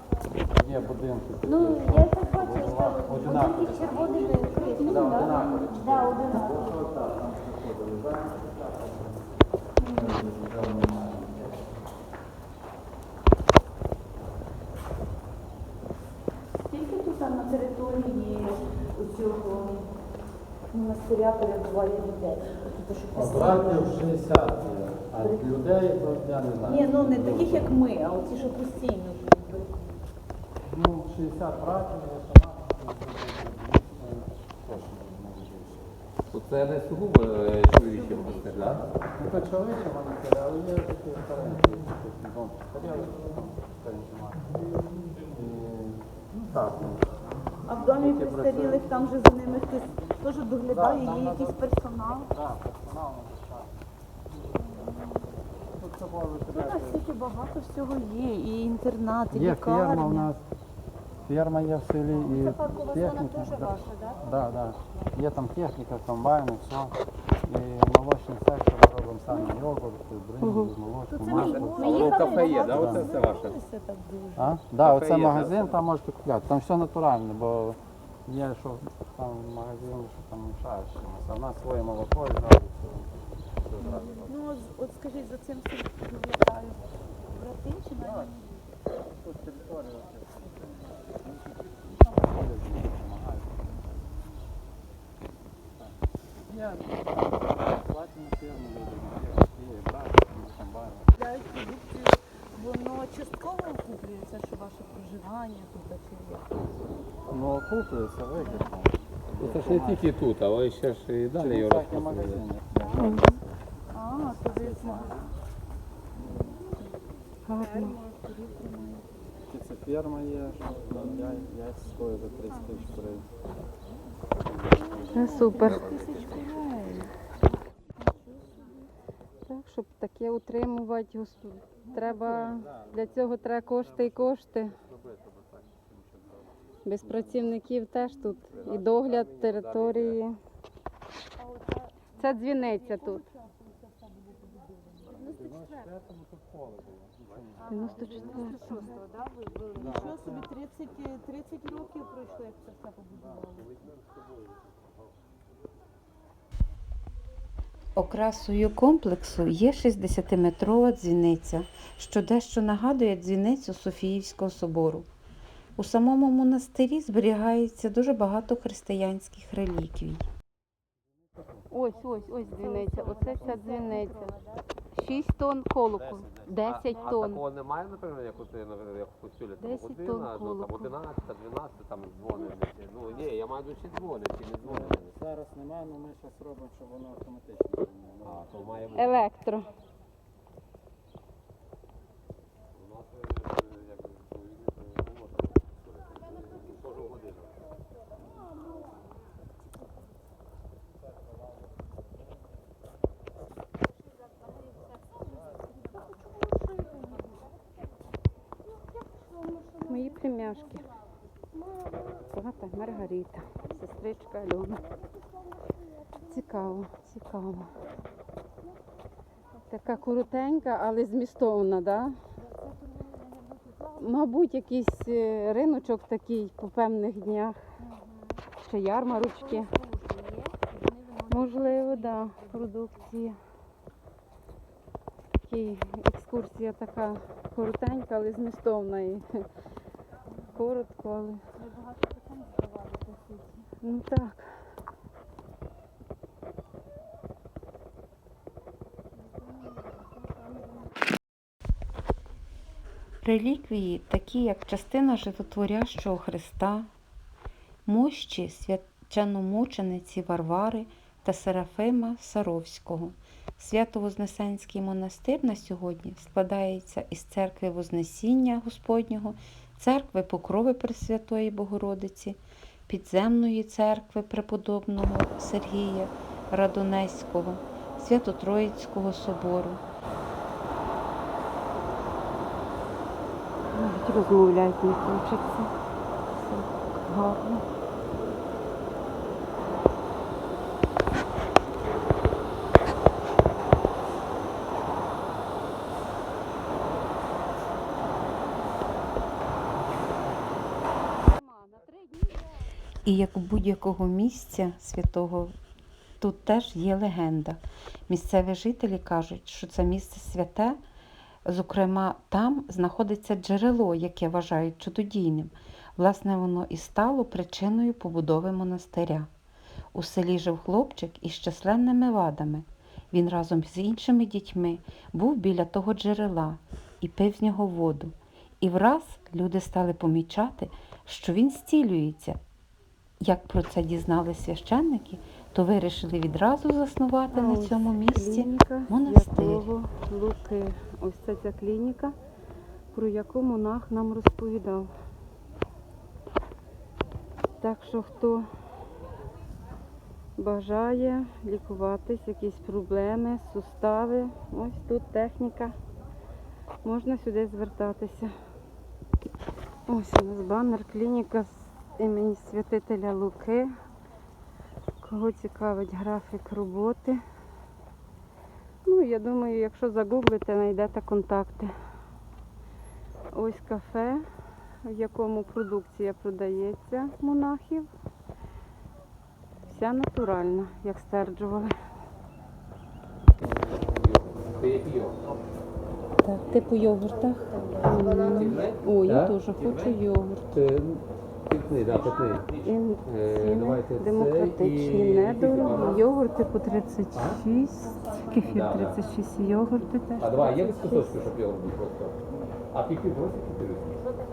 є будинки. такі, Ну, я так бачу, що Одинакові. будинки з червоними кришками, Да, так? одинакові. Да, одинакові. Скільки тут там на території цього монастиря перебуває людей? Братів 60 є, а людей, я не знаю. Ні, ну не таких, як ми, а оці, що постійно. Ну, 60 братів, це може більше. Це не сугубо е, чоловічий монастир, так? Ну, то чоловіче монастир, але є такі старенькі, ну, так, ну, престарілих там же за ними хтось теж доглядає, є якийсь персонал. так, персонал, це Ну, настільки багато всього є, і інтернат, і Є ферма у нас, ферма є в селі і Це паркова зона техніка. теж ваша, так? Да, да. Є там техніка, комбайни, все. І молочний сектор ми робимо самі йогурт, бринзу, То молочку, це масло. ми їхали, кафе є, да? багато Оце все ваше? так дуже. А? Да, Кафе оце є, магазин, там можете купляти. Там все натуральне, бо є, що там в магазин, що там мішаєш чимось. А в своє молоко і зразу все. все зразу. Ну, от- от скажіть, за цим всім доглядають брати чи навіть? Тут територія. Є платні фірми, є брати, комбайни. Купляють продукцію, воно частково окуплюється, що ваше проживання тут чи як? Ну, окуплюється, вигідно. Ну, Це ж не тільки тут, але ще ж і далі його розповідає. А, то ви Гарно. Це ферма є, що там яй- яйця за 30 тисяч гривень. Це супер. тисяч гривень. Так, щоб таке утримувати, гос- треба для цього треба кошти і кошти. Без працівників теж тут і догляд території. Це дзвіниця тут. П'ятому тут поле було. нічого не 94. 96-го, да, ви? Нічого собі, 30, 30 років пройшло, як це все побудували. Окрасою комплексу є 60-метрова дзвіниця, що дещо нагадує дзвіницю Софіївського собору. У самому монастирі зберігається дуже багато християнських реліквій. Ось, ось, ось дзвіниця. Оце ця дзвіниця. 6 тонн колоку, 10 А тонн. такого немає, наприклад, як от, наприклад, як в костюлі, там 10 година, тонн ну, там колоку. 11, 12, там дзвони. Ну, ні, я маю душі дзвони, чи не дзвони. Зараз немає, але ми зараз робимо, щоб воно автоматично. А, то має бути. Електро. У нас, е, як чоловік, не було там, кожну годину. Мої племяшки. Злата Маргарита, сестричка Альона. Цікаво, цікаво. Така коротенька, але змістовна, да? Мабуть, якийсь е, риночок такий по певних днях. Ще ярмарочки. Можливо, так, да, продукція. Такий, екскурсія така коротенька, але змістовна. І коротко, але. Ну так. Реліквії, такі як частина животворящого Христа, мощі свяченомучениці Варвари та Серафима Саровського. Свято-Вознесенський монастир на сьогодні складається із церкви Вознесіння Господнього, церкви Покрови Пресвятої Богородиці, підземної церкви преподобного Сергія Радонеського, Свято-Троїцького собору. Навіть хочеться. Гарно. І як у будь-якого місця святого, тут теж є легенда. Місцеві жителі кажуть, що це місце святе, зокрема, там знаходиться джерело, яке вважають чудодійним. Власне, воно і стало причиною побудови монастиря. У селі жив хлопчик із численними вадами. Він разом з іншими дітьми був біля того джерела і пив з нього воду. І враз люди стали помічати, що він зцілюється. Як про це дізнали священники, то вирішили відразу заснувати на цьому місці клініка монастир. Луки. Ось це ця клініка, про яку монах нам розповідав. Так що хто бажає лікуватись, якісь проблеми, сустави, ось тут техніка. Можна сюди звертатися. Ось у нас банер клініка з імені святителя Луки. Кого цікавить графік роботи. Ну, я думаю, якщо загуглите, знайдете контакти. Ось кафе, в якому продукція продається монахів. Вся натуральна, як стверджували. Так, типу йогурта. О, я теж хочу йогурт. Питний, да, питний. І Е, ціни давайте це демократичні, і- недорого. Йогурти по 36, кефір Да, да. 36, йогурти теж. А давай, є без кусочку, щоб його робити просто. А кефір, давайте кефір.